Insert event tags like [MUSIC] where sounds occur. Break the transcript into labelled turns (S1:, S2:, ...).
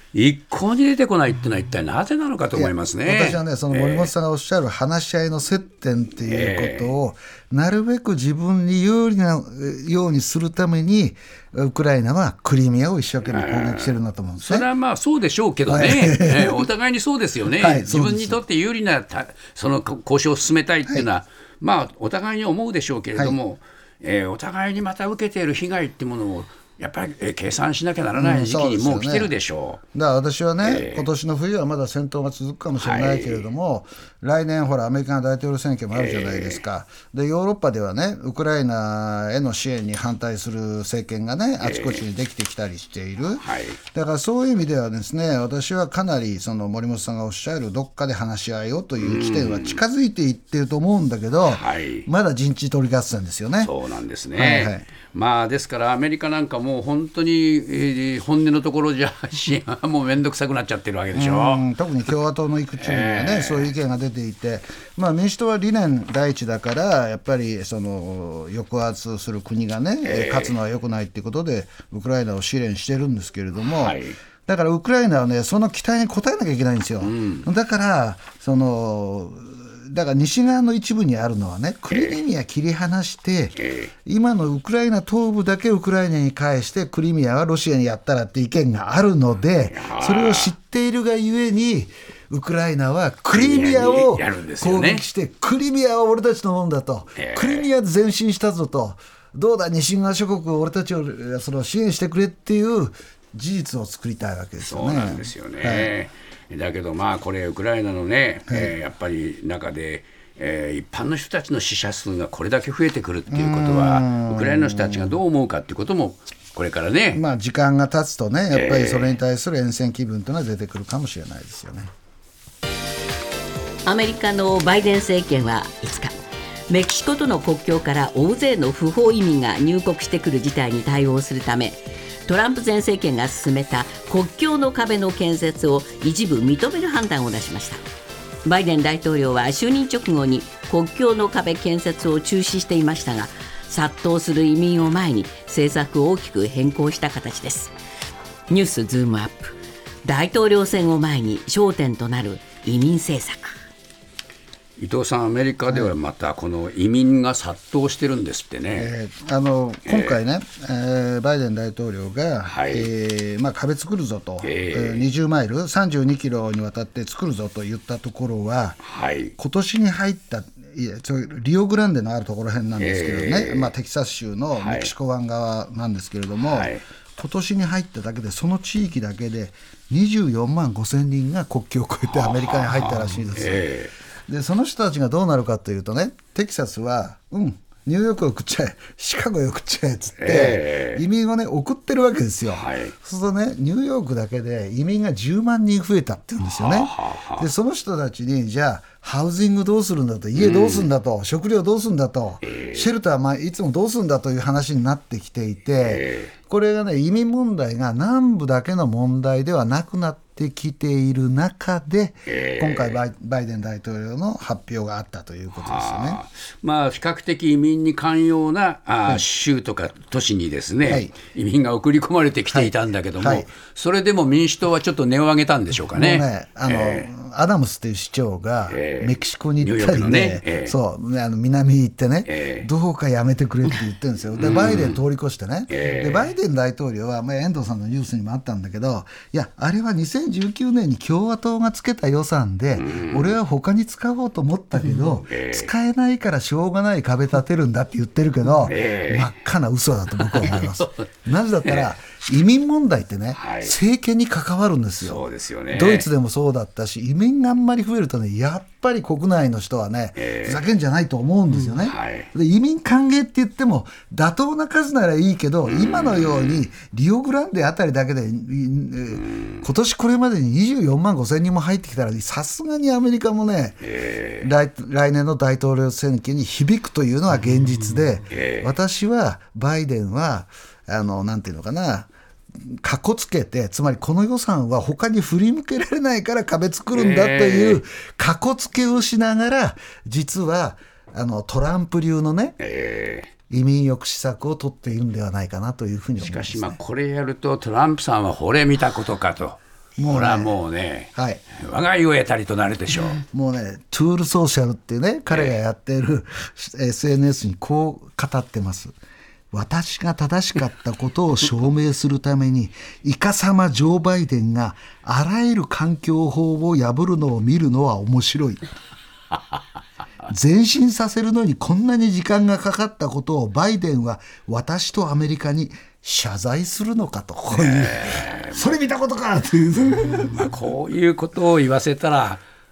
S1: 一向に出てこないっていうのは、一体なぜなのかと思いますね。
S2: 私はね、その森本さんがおっしゃる話し合いの接点っていうことを、なるべく自分に有利なえようにするために、ウクライナはクリミアを一生懸命攻撃してるんだと思うんですね。
S1: それはまあそうでしょうけどね、
S2: はい。
S1: え [LAUGHS] ーお互いにそうですよね、[LAUGHS]
S2: はい
S1: 自分にとって有利なたそのこ交渉を進めたいっていうのは、まあお互いに思うでしょうけれども、えーお互いにまた受けている被害っていうものを、やっぱり、えー計算しなきゃならない時期にもう来てるでしょう。
S2: だから私はね、今年の冬はまだ戦闘が続くかもしれないけれども、来年、ほら、アメリカの大統領選挙もあるじゃないですか、でヨーロッパではね、ウクライナへの支援に反対する政権がね、あちこちにできてきたりしている、
S1: はい。
S2: だからそういう意味では、ですね私はかなりその森本さんがおっしゃる、どっかで話し合いをという地点は近づいていってると思うんだけど、
S1: はい。
S2: まだ陣地取り合戦ですよね。
S1: そうなんですね。
S2: はいはい。
S1: まあですからアメリカなんかもう本当に、えー本音のところじゃ支援はもう面倒くさくなっちゃってるわけでしょ。
S2: うん特に共和党のいくつにはね、そういう意見が出ていて、まあ、民主党は理念第一だから、やっぱりその抑圧する国がね、えー勝つのは良くないっていうことで、ウクライナを支援してるんですけれども。
S1: はい
S2: だからウクライナはね、その期待に応えなきゃいけないんですよ。だから、その、だから西側の一部にあるのはね、クリミア切り離して、今のウクライナ東部だけウクライナに返して、クリミアはロシアにやったらって意見があるので、それを知っているがゆえに、ウクライナはクリミアを攻撃して、クリミアは俺たちのもんだと、クリミアで前進したぞと。どうだ西側諸国俺たちをその支援してくれっていう事実を作りたいわけですよね。
S1: そうなんですよね、だけどまあこれウクライナのね、えーやっぱり中で、えー一般の人たちの死者数がこれだけ増えてくるっていうことはウクライナの人たちがどう思うかっていうこともこれからね、
S2: まあ時間が経つとねやっぱりそれに対する厭戦気分というのは出てくるかもしれないですよね。
S3: アメリカのバイデン政権は5日メキシコとの国境から大勢の不法移民が入国してくる事態に対応するためトランプ前政権が進めた国境の壁の建設を一部認める判断を出しました。バイデン大統領は就任直後に国境の壁建設を中止していましたが殺到する移民を前に政策を大きく変更した形です。ニュースズームアップ。大統領選を前に焦点となる移民政策。
S1: 伊藤さん、アメリカではまたこの移民が殺到してるんですってね。
S2: えーあの今回ね、えーバイデン大統領が、
S1: はい。
S2: えーまあ、壁作るぞと、
S1: え
S2: えー20マイル、32キロにわたって作るぞと言ったところは、
S1: はい、
S2: 今年に入った、いやリオグランデのあるところ辺なんですけどね、
S1: えー。
S2: まあ、テキサス州のメキシコ湾側なんですけれども、
S1: はい。
S2: 今年に入っただけで、その地域だけで24万5千人が国境を越えてアメリカに入ったらしいです。
S1: え
S2: でその人たちがどうなるかというとねテキサスはうんニューヨークを食っちゃえ [LAUGHS] シカゴへ食っちゃえっつって、
S1: ええ。
S2: 移民をね送ってるわけですよ、
S1: はい。
S2: そうするとねニューヨークだけで移民が10万人増えたって言うんですよね、でその人たちにじゃあハウジングどうするんだと家どうするんだと、食料どうするんだと、シェルターまあいつもどうするんだという話になってきていて、これがね移民問題が南部だけの問題ではなくなってきている中で、今回バイバイデン大統領の発表があったということですよね。
S1: あまあ比較的移民に寛容なあ、州とか都市にですね、
S2: はい。
S1: 移民が送り込まれてきていたんだけども、
S2: はい。はい
S1: それでも民主党はちょっと値を上げたんでしょうかね。
S2: ね、あの、
S1: え
S2: アダムスっていう市長が
S1: ええ。
S2: メキシコに行ったりね
S1: ねええ。
S2: そうねあの南に行ってね、
S1: ええ。
S2: どうかやめてくれって言ってるんですよ、でバイデン通り越してね、
S1: ええ。
S2: でバイデン大統領は、まあ、遠藤さんのニュースにもあったんだけど、いや、あれは2019年に共和党がつけた予算で、俺は他に使おうと思ったけど、使えないからしょうがない壁立てるんだって言ってるけど、
S1: ええ。
S2: 真っ赤な嘘だと僕は思います。[LAUGHS] なぜだったら、移民問題ってね、
S1: はい。
S2: 政権に関わるんですよ。
S1: そうですよね。
S2: ドイツでもそうだったし、移民があんまり増えるとね、やっぱり国内の人はね、ふざけんじゃないと思うんですよね。
S1: はい。
S2: で移民歓迎って言っても、妥当な数ならいいけど、今のようにリオグランデあたりだけで、いえー今年これまでに24万5千人も入ってきたら、さすがにアメリカもね、来来年の大統領選挙に響くというのは現実で、私はバイデンは、あのなんていうのかな、かっこつけて、つまりこの予算は他に振り向けられないから壁作るんだというかっこつけをしながら、実はあのトランプ流のね、移民抑止策を取っているんではないかなというふうに思います、ね。
S1: しかしまあこれやるとトランプさんは惚れ見たことかと。
S2: もうね
S1: これはもうね、
S2: はい
S1: 我が家を得たりとなるでしょう。
S2: もうね、トゥールソーシャルっていうね、彼がやっている SNS にこう語ってます。私が正しかったことを証明するために、イカサマジョー・バイデンがあらゆる環境法を破るのを見るのは面白い。前進させるのにこんなに時間がかかったことをバイデンは私とアメリカに謝罪するのかと、こういう、[LAUGHS] それ見たことかという。
S1: まあこういうことを言わせたら